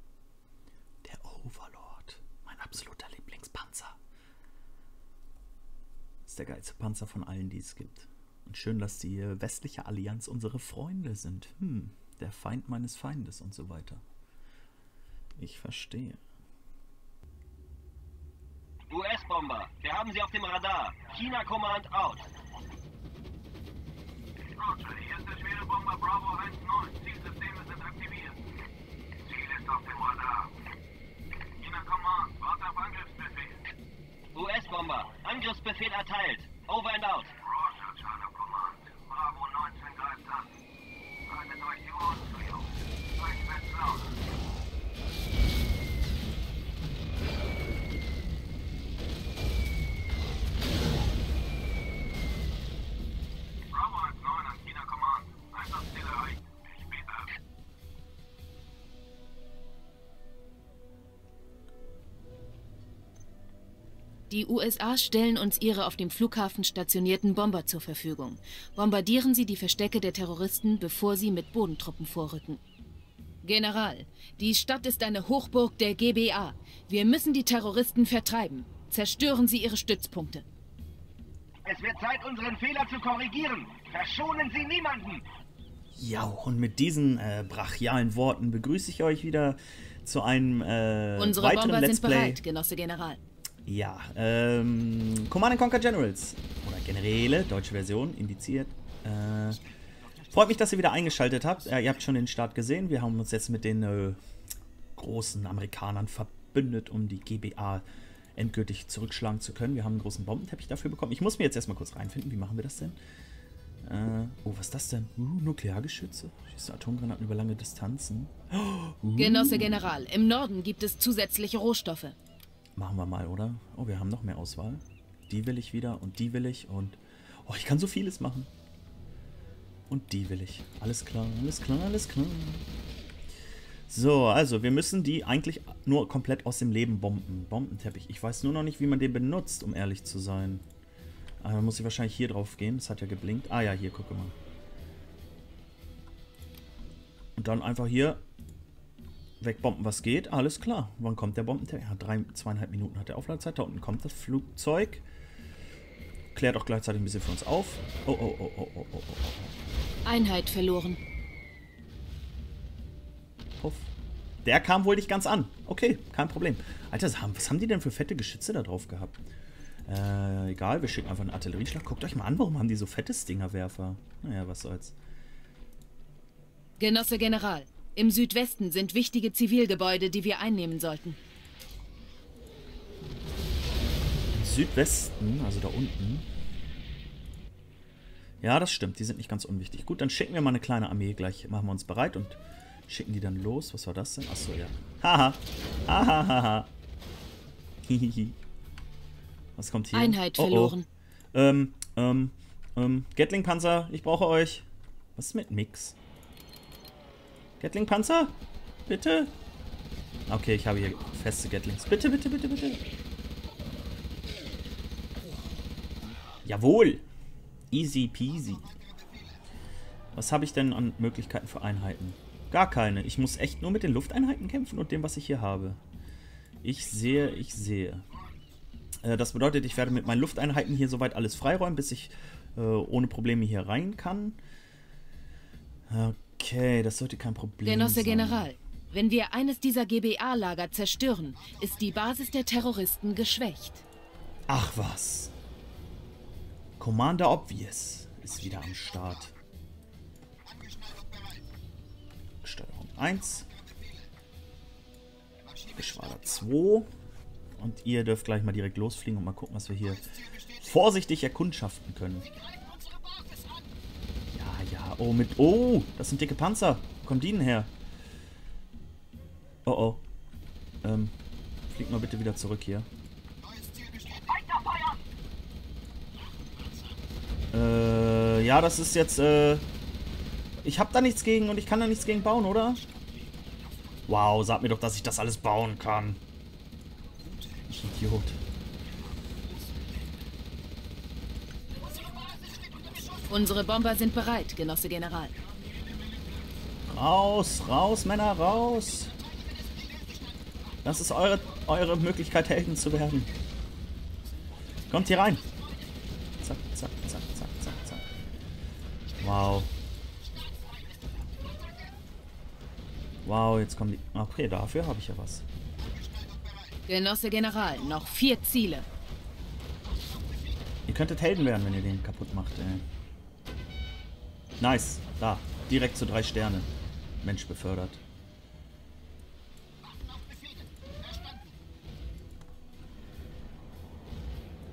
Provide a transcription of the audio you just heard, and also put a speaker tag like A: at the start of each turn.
A: Der Overlord, mein absoluter Lieblingspanzer. ist der geilste Panzer von allen, die es gibt. Und schön, dass die westliche Allianz unsere Freunde sind. Hm, der Feind meines Feindes und so weiter. Ich verstehe.
B: US-Bomber, wir haben sie auf dem Radar. China Command out.
C: Roger, hier ist der schwere Bomber Bravo 1-9. Zielsysteme sind aktiviert. Ziel ist auf dem Radar. China Command, warte auf Angriffsbefehl.
B: US-Bomber, Angriffsbefehl erteilt. Over and out.
C: Die
D: USA stellen uns ihre auf dem Flughafen stationierten Bomber zur Verfügung. Bombardieren Sie die Verstecke der Terroristen, bevor sie mit Bodentruppen vorrücken. General, die Stadt ist eine Hochburg der GBA. Wir müssen die Terroristen vertreiben. Zerstören Sie ihre Stützpunkte.
B: Es wird Zeit, unseren Fehler zu korrigieren. Verschonen Sie niemanden.
A: Ja, und mit diesen äh, brachialen Worten begrüße ich euch wieder zu einem äh,
D: Unsere
A: weiteren
D: Bomber
A: Let's
D: sind
A: Play.
D: bereit, Genosse General.
A: Ja, ähm, Command Conquer Generals oder Generäle, deutsche Version, indiziert. Äh, freut mich, dass ihr wieder eingeschaltet habt. Ja, ihr habt schon den Start gesehen. Wir haben uns jetzt mit den äh, großen Amerikanern verbündet, um die GBA endgültig zurückschlagen zu können. Wir haben einen großen Bombenteppich dafür bekommen. Ich muss mir jetzt erstmal kurz reinfinden. Wie machen wir das denn? Äh, oh, was ist das denn? Uh, Nukleargeschütze. Schießt Atomgranaten über lange Distanzen. Uh,
D: Genosse General, im Norden gibt es zusätzliche Rohstoffe.
A: Machen wir mal, oder? Oh, wir haben noch mehr Auswahl. Die will ich wieder und die will ich und... Oh, ich kann so vieles machen. Und die will ich. Alles klar, alles klar, alles klar. So, also wir müssen die eigentlich nur komplett aus dem Leben bomben. Bombenteppich. Ich weiß nur noch nicht, wie man den benutzt, um ehrlich zu sein. Aber muss ich wahrscheinlich hier drauf gehen. Das hat ja geblinkt. Ah ja, hier, gucke mal. Und dann einfach hier wegbomben, was geht. Alles klar. Wann kommt der Bombenteppich? Ja, drei, zweieinhalb Minuten hat der Aufladezeit. Da unten kommt das Flugzeug. Klärt auch gleichzeitig ein bisschen für uns auf. Oh, oh, oh, oh, oh, oh, oh.
D: Einheit verloren.
A: Puff. Der kam wohl nicht ganz an. Okay, kein Problem. Alter, was haben die denn für fette Geschütze da drauf gehabt? Äh, egal, wir schicken einfach einen Artillerieschlag. Guckt euch mal an, warum haben die so fette Stingerwerfer? Naja, was soll's.
D: Genosse General, im Südwesten sind wichtige Zivilgebäude, die wir einnehmen sollten.
A: Südwesten, also da unten. Ja, das stimmt, die sind nicht ganz unwichtig. Gut, dann schicken wir mal eine kleine Armee gleich. Machen wir uns bereit und schicken die dann los. Was war das denn? Achso, ja. Haha. Haha, haha. Hihihi. Was kommt hier?
D: Einheit
A: Oh, oh.
D: verloren.
A: Ähm, ähm, ähm, Gatling-Panzer, ich brauche euch. Was ist mit Mix? Gatling-Panzer? Bitte? Okay, ich habe hier feste Gatlings. Bitte, bitte, bitte, bitte. Jawohl. Easy peasy. Was habe ich denn an Möglichkeiten für Einheiten? Gar keine. Ich muss echt nur mit den Lufteinheiten kämpfen und dem, was ich hier habe. Ich sehe, ich sehe. Äh, Das bedeutet, ich werde mit meinen Lufteinheiten hier soweit alles freiräumen, bis ich äh, ohne Probleme hier rein kann. Okay, das sollte kein Problem
D: Genosse
A: sein.
D: General, wenn wir eines dieser GBA-Lager zerstören, ist die Basis der Terroristen geschwächt.
A: Ach was. Commander Obvious ist wieder am Start. Steuerung 1. Geschwader 2. Und ihr dürft gleich mal direkt losfliegen und mal gucken, was wir hier vorsichtig erkundschaften können. Oh, mit. Oh, das sind dicke Panzer. Wo kommen die denn her? Oh, oh. Ähm, fliegt mal bitte wieder zurück hier. Äh, ja, das ist jetzt, äh... Ich hab da nichts gegen und ich kann da nichts gegen bauen, oder? Wow, sag mir doch, dass ich das alles bauen kann. Ich Idiot.
D: Unsere Bomber sind bereit, Genosse General.
A: Raus, raus, Männer, raus. Das ist eure, eure Möglichkeit, Helden zu werden. Kommt hier rein. Zack, zack, zack, zack, zack, zack. Wow. Wow, jetzt kommen die... Okay, dafür habe ich ja was.
D: Genosse General, noch vier Ziele.
A: Ihr könntet Helden werden, wenn ihr den kaputt macht, ey. Nice. Da. Direkt zu drei Sterne. Mensch befördert.